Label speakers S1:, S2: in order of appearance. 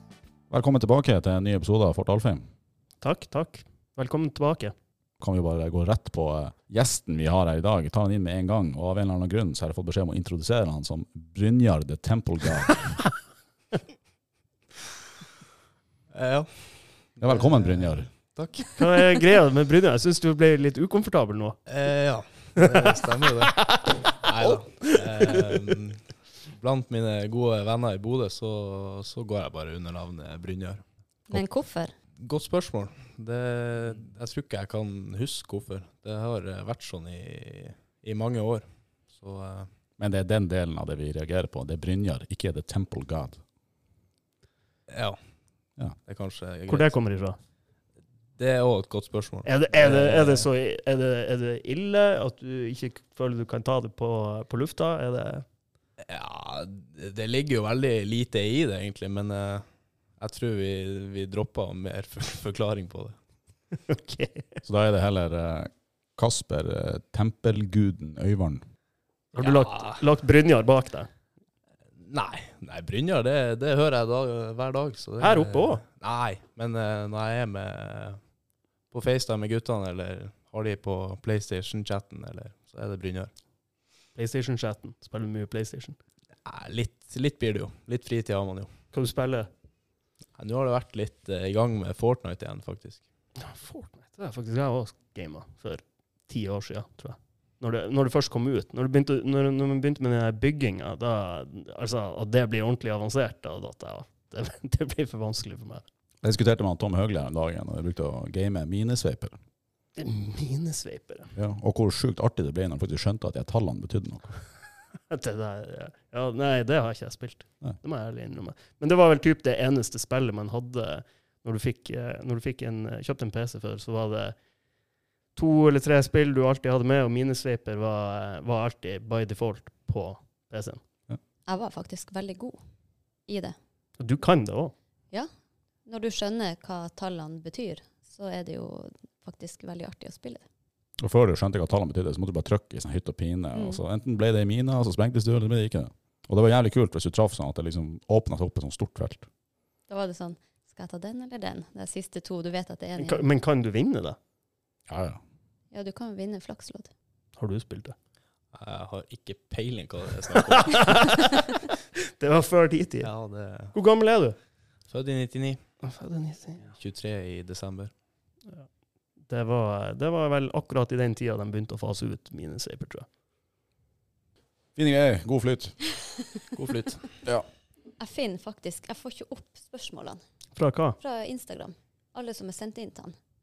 S1: Velkommen tilbake til en ny episode av Fort Alfheim.
S2: Takk, takk. Velkommen tilbake.
S1: Kan vi bare gå rett på eh, gjesten vi har her i dag. Ta han inn med en gang. Og av en eller annen grunn så har jeg fått beskjed om å introdusere han som Brynjar the Temple Guy.
S3: Eh, Ja,
S1: Ja, velkommen, Brynjar.
S3: takk.
S2: Hva er greia med Brynjar? Jeg syns du ble litt ukomfortabel nå.
S3: Eh, ja, det stemmer jo det. Nei da. blant mine gode venner i Bodø så, så går jeg bare under navnet Brynjar.
S4: Men hvorfor?
S3: Godt spørsmål. Det, jeg tror ikke jeg kan huske hvorfor. Det har eh, vært sånn i, i mange år. Så eh,
S1: Men det er den delen av det vi reagerer på. Det er Brynjar, ikke The Temple God.
S3: ja.
S1: Ja.
S3: Det er kanskje
S2: Hvor det kommer ifra?
S3: Det er òg et godt spørsmål.
S2: Er det, er det, er det, så, er det, er det ille at du ikke føler du kan ta det på, på lufta? Er det
S3: Ja, det det ligger jo veldig lite i det, egentlig, men eh, jeg tror vi, vi dropper mer forklaring på det.
S2: OK.
S1: Så da er det heller eh, Kasper, eh, tempelguden Øyvarn.
S2: Har du
S3: Ja.
S2: lagt, lagt Brynjar bak deg?
S3: Nei, nei Brynjar, det, det hører jeg dag, hver dag. Så det,
S2: Her oppe òg?
S3: Nei, men eh, når jeg er med på FaceTime med guttene, eller har de på PlayStation-chatten, eller så er det Brynjar.
S2: PlayStation-chatten. Spiller mye PlayStation.
S3: Nei, litt, litt blir det jo. Litt fritid har man jo.
S2: Kan du spille
S3: Nei, Nå har det vært litt eh, i gang med Fortnite igjen, faktisk.
S2: Fortnite? Det er faktisk jeg òg gama for ti år siden, tror jeg. Når det, når det først kom ut. Når, det begynte, når, når man begynte med den bygginga, altså, og det blir ordentlig avansert, da, da, da, det, det blir for vanskelig for meg.
S1: Jeg diskuterte med han Tom Høgli her om dagen, og jeg brukte å game minesveiper.
S2: Det er minesveipere.
S1: Ja. Og hvor sjukt artig det ble når han faktisk skjønte at de tallene betydde noe.
S2: Det der, ja. ja, nei, det har ikke jeg spilt.
S1: Nei.
S2: Det må jeg ærlig innrømme. Men det var vel typ det eneste spillet man hadde når du fikk, eh, når du fikk en, kjøpte en PC før, så var det to eller tre spill du alltid hadde med, og minesveiper var, eh, var alltid by default på PC-en.
S4: Jeg var faktisk veldig god i det.
S2: Og Du kan det òg.
S4: Når du skjønner hva tallene betyr, så er det jo faktisk veldig artig å spille det.
S1: Og før du skjønte hva tallene betydde, så måtte du bare trykke i sånn hytt og pine.
S4: Mm.
S1: Og så enten ble det i mina, og så sprengtes du, eller så ble det ikke det. Og det var jævlig kult hvis du traff sånn at det liksom åpna seg opp et sånt stort felt.
S4: Da var det sånn Skal jeg ta den eller den? Det er siste to. Du vet at det er en
S2: Men kan-
S4: igjen.
S2: Men kan du vinne det?
S1: Ja, ja.
S4: Ja, du kan jo vinne flakslodd.
S2: Har du spilt det?
S3: Jeg har ikke peiling hva det er snakk om.
S2: Det var før din tid.
S3: Ja, det er
S2: Hvor gammel er du?
S3: Født i 99.
S2: Det
S3: 23 i desember.
S2: var, det var vel akkurat i den tida de begynte å fase ut minesveiper, tror jeg.
S1: Fine greier. God flyt.
S3: God flytt.
S4: Jeg finner faktisk Jeg får ikke opp spørsmålene
S2: Fra hva?
S4: fra Instagram. Alle som er sendt inn til han.